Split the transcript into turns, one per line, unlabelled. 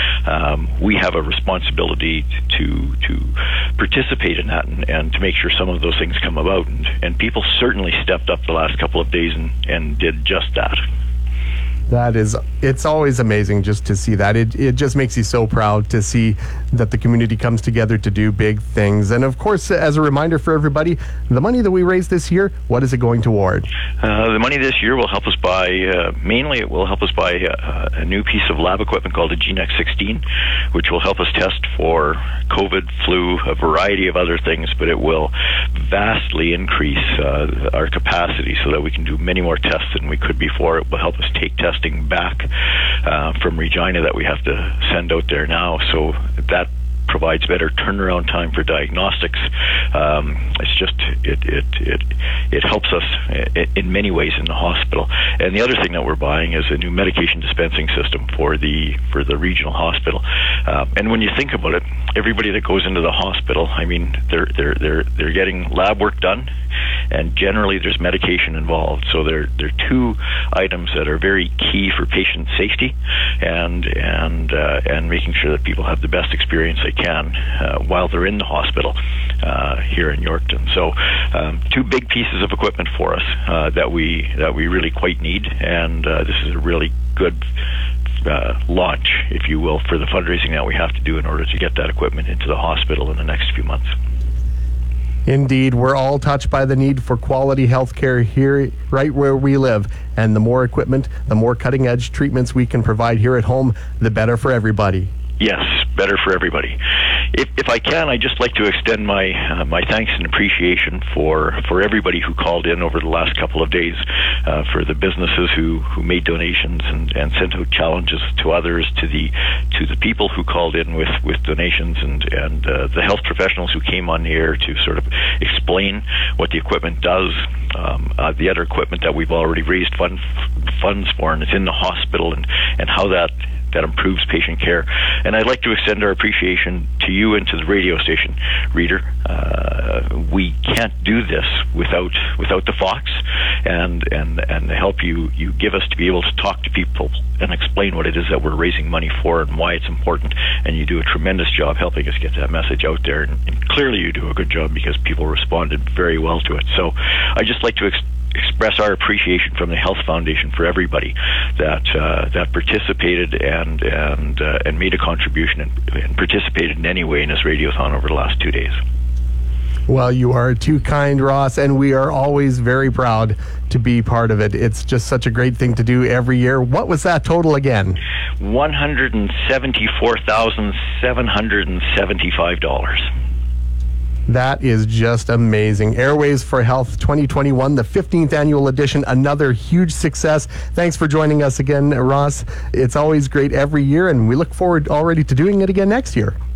Um, we have a responsibility to to participate in that and, and to make sure some of those things come about. And, and people certainly stepped up the last couple of days and, and did just that.
That is, it's always amazing just to see that. It, it just makes you so proud to see that the community comes together to do big things. And of course, as a reminder for everybody, the money that we raise this year, what is it going toward?
Uh, the money this year will help us buy, uh, mainly it will help us buy a, a, new piece of lab equipment called a GeneX 16, which will help us test for COVID, flu, a variety of other things, but it will vastly increase uh, our capacity so that we can do many more tests than we could before. It will help us take tests back uh, from Regina that we have to send out there now. So that provides better turnaround time for diagnostics. Um, it's just it it it it helps us in many ways in the hospital. And the other thing that we're buying is a new medication dispensing system for the for the regional hospital. Uh, and when you think about it, everybody that goes into the hospital, I mean, they're they're they're they're getting lab work done and generally there's medication involved. So there there are two items that are very key for patient safety and and uh, and making sure that people have the best experience they can uh, while they're in the hospital uh, here in Yorkton. So um, two big pieces of equipment for us uh, that we that we really quite need, and uh, this is a really good uh, launch, if you will, for the fundraising that we have to do in order to get that equipment into the hospital in the next few months.
Indeed, we're all touched by the need for quality health care here, right where we live. And the more equipment, the more cutting edge treatments we can provide here at home, the better for everybody.
Yes, better for everybody. If, if I can, I'd just like to extend my uh, my thanks and appreciation for for everybody who called in over the last couple of days, uh, for the businesses who, who made donations and, and sent out challenges to others, to the to the people who called in with, with donations, and and uh, the health professionals who came on air to sort of explain what the equipment does, um, uh, the other equipment that we've already raised fund, funds for, and it's in the hospital, and and how that that improves patient care. And I'd like to extend our appreciation to you and to the radio station, reader. Uh, we can't do this without without the Fox and and and the help you you give us to be able to talk to people and explain what it is that we're raising money for and why it's important. And you do a tremendous job helping us get that message out there. And, and clearly, you do a good job because people responded very well to it. So, I just like to. Express our appreciation from the Health Foundation for everybody that uh, that participated and and uh, and made a contribution and, and participated in any way in this radiothon over the last two days.
Well, you are too kind, Ross, and we are always very proud to be part of it. It's just such a great thing to do every year. What was that total again?
$174,775.
That is just amazing. Airways for Health 2021, the 15th annual edition, another huge success. Thanks for joining us again, Ross. It's always great every year, and we look forward already to doing it again next year.